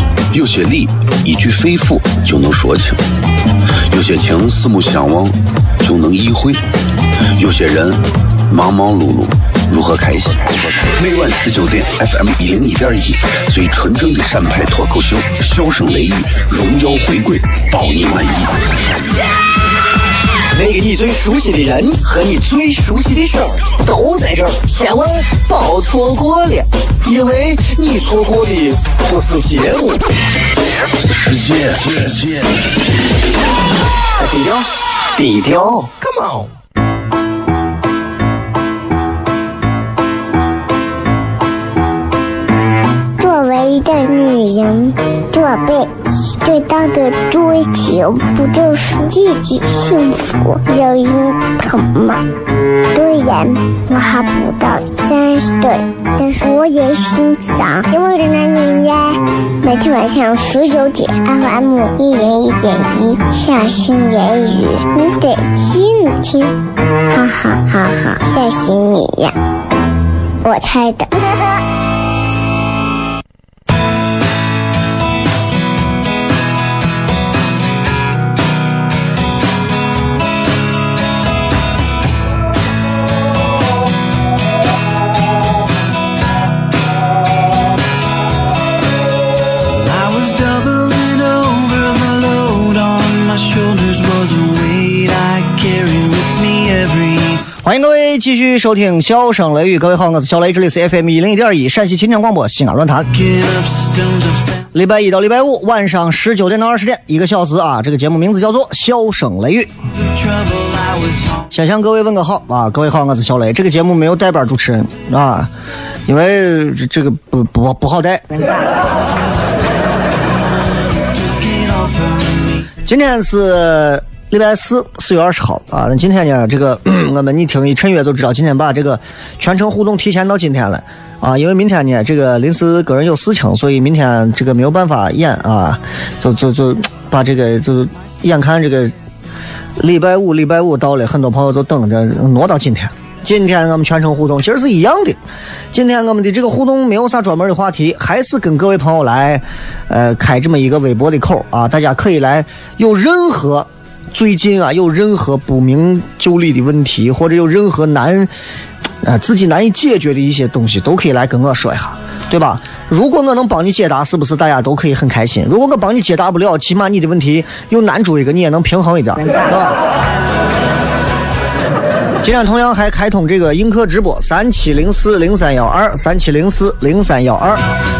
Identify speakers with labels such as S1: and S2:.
S1: 有些理一句肺腑就能说清，有些情四目相望就能意会，有些人忙忙碌碌如何开心？每晚十九点，FM 一零一点一，最纯正的陕派脱口秀，笑声雷雨，荣耀回归，包你满意。
S2: 那个你最熟悉的人和你最熟悉的事儿都在这儿，千万别错过了，因为你错过的不是节目，
S1: 世界，世界，
S2: 低调，低调，Come on。
S3: 作为一个女人，做辈子最大的追求，不就是自己幸福、有人疼吗？虽然我还不到三十岁，但是我也心脏因为的男人呀。每天晚上十九点，FM 一人一点一，下心言语，你得听一听，哈哈哈哈，吓死你呀！我猜的。
S4: 继续收听《笑声雷雨》，各位好，我是小雷，这里是 FM 一零一点一陕西秦腔广播西安论坛。礼拜一到礼拜五晚上十九点到二十点，一个小时啊。这个节目名字叫做《笑声雷雨》。
S5: trouble I was on
S4: 先向各位问个好啊，各位好，我是小雷。这个节目没有带班主持人啊，因为这个不不不好带。今天是礼拜四，四月二十号啊。那今天呢，这个 我们你听一趁月就知道，今天把这个全程互动提前到今天了啊。因为明天呢，这个临时个人有事情，所以明天这个没有办法演啊，就就就把这个就是眼看这个礼拜五，礼拜五到了，很多朋友都等着挪到今天。今天我们全程互动其实是一样的。今天我们的这个互动没有啥专门的话题，还是跟各位朋友来，呃，开这么一个微博的口啊，大家可以来有任何最近啊有任何不明就里的问题，或者有任何难，呃自己难以解决的一些东西，都可以来跟我说一下，对吧？如果我能帮你解答，是不是大家都可以很开心？如果我帮你解答不了，起码你的问题有难住一个，你也能平衡一点，是吧？今天同样还开通这个映客直播，三七零四零三幺二，三七零四零三幺二，